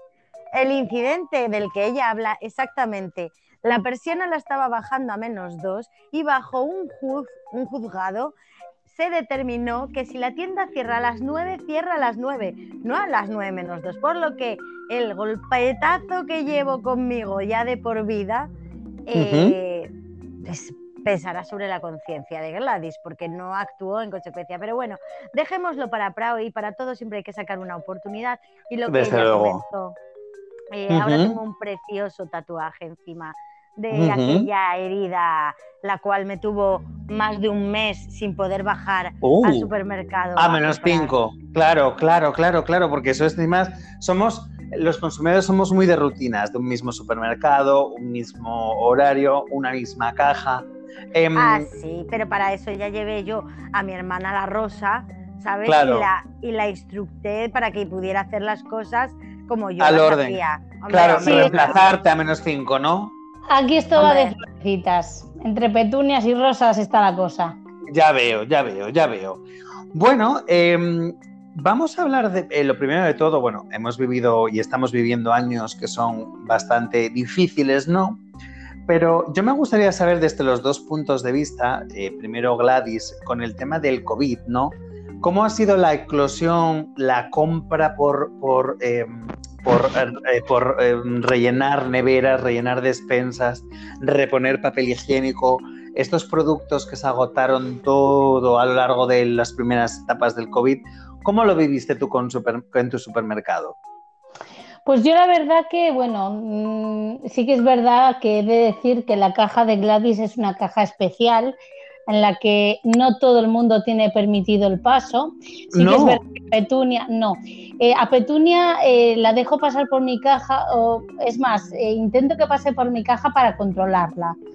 el incidente del que ella habla exactamente la persiana la estaba bajando a menos dos y bajo un, un juzgado se determinó que si la tienda cierra a las 9, cierra a las 9, no a las 9 menos 2. Por lo que el golpetazo que llevo conmigo ya de por vida eh, pesará sobre la conciencia de Gladys, porque no actuó en consecuencia. Pero bueno, dejémoslo para Prao y para todo siempre hay que sacar una oportunidad. Y lo que ella comentó, eh, ahora tengo un precioso tatuaje encima de aquella herida, la cual me tuvo más de un mes sin poder bajar al uh. supermercado. A menos cinco, claro, claro, claro, claro, porque eso es más, somos, los consumidores somos muy de rutinas, de un mismo supermercado, un mismo horario, una misma caja. Em, ah, sí, pero para eso ya llevé yo a mi hermana la Rosa, ¿sabes? Y, la, y la instructé para que pudiera hacer las cosas como yo Al orden. claro, reemplazarte a menos cinco, ¿no? Aquí es toda de florecitas. Entre petunias y rosas está la cosa. Ya veo, ya veo, ya veo. Bueno, em, vamos a hablar de eh, lo primero de todo. Bueno, hemos vivido y estamos viviendo años que son bastante difíciles, ¿no? pero yo me gustaría saber desde los dos puntos de vista, eh, primero Gladys, con el tema del COVID, ¿no? ¿Cómo ha sido la eclosión, la compra por, por, em, por, eh, em, rellenar neveras, rellenar despensas, reponer papel higiénico? Estos productos que se agotaron todo a lo largo de las primeras etapas del COVID, ¿cómo lo viviste tú con en tu supermercado? Pues yo la verdad que, bueno, mm, sí que es verdad que he de decir que la caja de Gladys es una caja especial en la que no todo el mundo tiene permitido el paso. Sí que es No. verdad que Petunia, no. Eh, a Petunia eh, la dejo pasar por mi caja, o es más, eh, intento que pase por mi caja para controlarla.